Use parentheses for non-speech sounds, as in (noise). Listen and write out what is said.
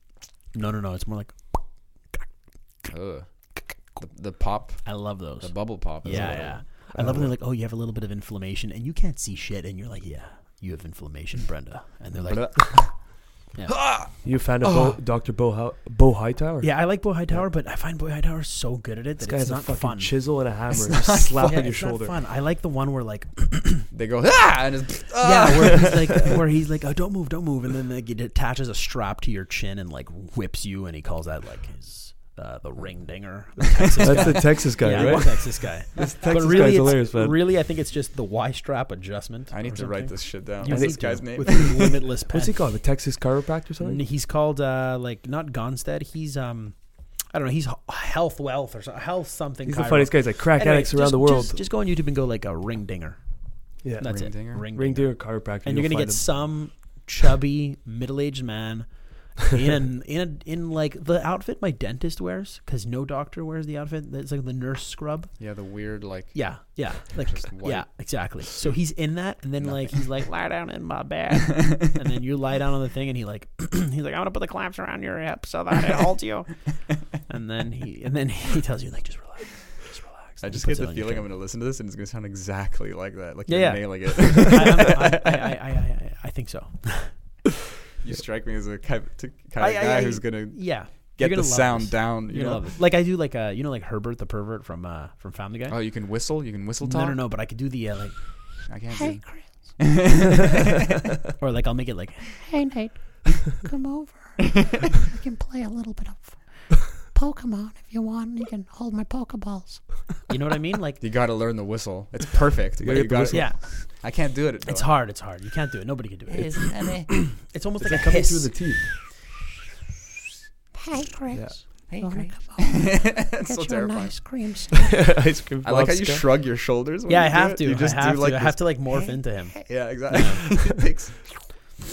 no, no, no. It's more like Ugh. The, the pop, I love the those. bubble pop. is Yeah, a little- yeah. I love when they're like, "Oh, you have a little bit of inflammation," and you can't see shit, and you're like, "Yeah, you have inflammation, Brenda," and they're (laughs) like, Blah. you a fan of Bo, Dr. Bo, How- Bo Hightower? Oh. Yeah, I like Boy Hightower, but I find Boy Hightower so good at it This that guy it's has a not fucking fun. chisel and a hammer. Just slap yeah, on your it's not shoulder. fun. I like the one where like They go ah, and (laughs) it's ah. yeah, where he's like where he's like oh don't move, don't move, and then like, it attaches a strap to your chin and like whips you, and he calls that like his uh, the ring (laughs) dinger. The Texas That's guy. the Texas guy, (laughs) yeah, right? the Texas guy. This (laughs) but Texas really, guy's it's- hilarious, man. really, I think it's just the Y strap adjustment. I need or to write something. this shit down. You What's need this to, guy's name? (laughs) with limitless pen. What's he called? The Texas chiropractor or N- something? He's called uh, like not Gonstead. He's um, I don't know. He's h- health wealth or so, health something. He's the chiro. funniest guy. He's like crack Anyway, addicts around just- the world. Just, just go on YouTube and go like a ring dinger. yeah. That's Ring it. dinger? Ring, Ring deer dinger. chiropractor. And you'll you're gonna find get him. some chubby middle aged man (laughs) in a, in a, in like the outfit my dentist wears because no doctor wears the outfit. It's like the nurse scrub. Yeah, the weird like. Yeah, (laughs) yeah, like Just white. yeah, exactly. So he's in that, and then like he's like lie down in (laughs) my bed, and then you lie down on the thing, and he like (clears throat) he's like I'm gonna put the clamps around your hip so that it (laughs) holds you, and then he and then he tells you like just relax, just relax. I and he just puts get it the on your feeling chin. I'm gonna listen to this and it's gonna sound exactly like that. Like Yeah, you're yeah. nailing (laughs) it. I, (laughs) don't know, I, I, I, I, I, I think so. you strike me as a kind of t- kind I- of I- guy I- who's gonna Yeah, get You're gonna the love sound this. down. You You're gonna know. love it. Like I do, like uh, you know, like Herbert the pervert from uh from Family Guy. Oh, you can whistle. You can whistle no, talk. no, no, but I could do the uh, like I can't. Hey, do Chris. (laughs) or like I'll make it like Hey, Nate. Come over. we can play a little bit of Pokemon if you want. You can hold my Pokeballs. you know what I (laughs) mean, like. You gotta learn the whistle. It's perfect. gotta but you get the gotta- whistle. Yeah, I can't do (laughs) it. it's though. hard. It's hard. You can't do it. Nobody can do it. Hey, isn't that it? It's almost It's like like a coming hiss. through the teeth. Hey, Chris. Yeah. You Hey, wanna Chris. come over? It's Get so you an terrifying. (laughs) ice cream (laughs) sandwich. Ice cream. I like how you lobster. shrug your shoulders. When yeah, I you do have it. to. You just I have do to. like I this have to like morph into him. (laughs) Yeah, exactly. (laughs) It takes-